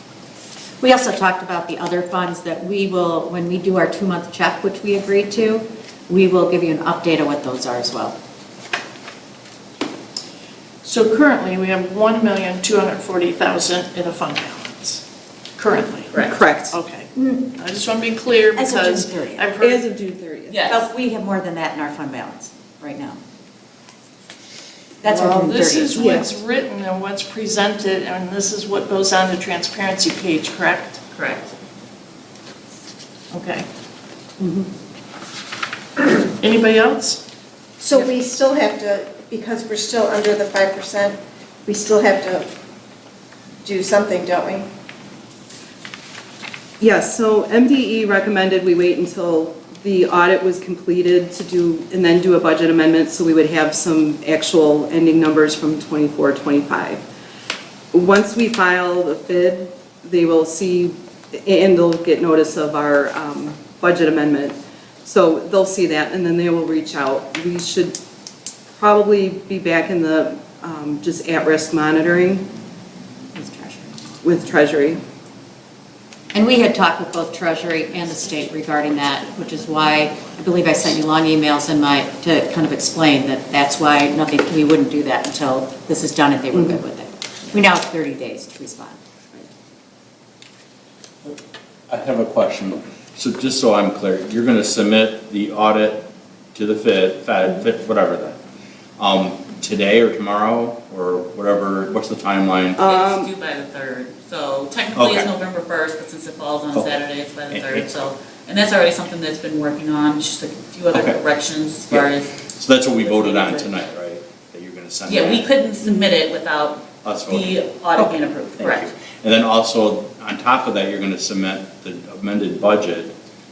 We also talked about the other funds that we will, when we do our two-month check, which we agreed to, we will give you an update of what those are as well. So currently, we have one million two hundred forty thousand in a fund balance, currently. Correct. Correct. Okay, I just want to be clear Hmm. As of June because 30th. I've As heard, of June 30th. Yes. But we have more than that in our fund balance right now. That's our well, June this is 30th. what's written and what's presented, and this is what goes on the transparency page, correct? Correct. Okay. Anybody else? So we still have to, because we're still under the 5%, we still have to do something, don't we? Yes, so MDE recommended we wait until the audit was completed to do, and then do a budget amendment, so we would have some actual ending numbers from 24, 25. Once we file the FID, they will see, and they'll get notice of our um, budget amendment. So they'll see that, and then they will reach out. We should probably be back in the, um, just at-risk monitoring It's treasurer. with Treasury. And we had talked with both Treasury and the state regarding that, which is why, I believe I sent you long emails in my, to kind of explain that that's why nothing, we wouldn't do that until this is done and they were good with it. We now have 30 days to respond. I have a question. So just so I'm clear, you're going to submit the audit to the Fed, Fed, Fed- whatever then, um, today or tomorrow or whatever, what's the timeline? Um, It's due by the third, so technically it's Okay. November first, but since it falls on Okay. Saturday, it's by the It- third, it- so. And that's already something that's been working on, just a few other Okay. corrections as far Yeah. as, So that's what we voted on tonight, right? That you're going to send? yeah, we that? couldn't submit it without Us the voting. audit Okay. being approved, Thank you. correct? And then also, on top of that, you're going to submit the amended budget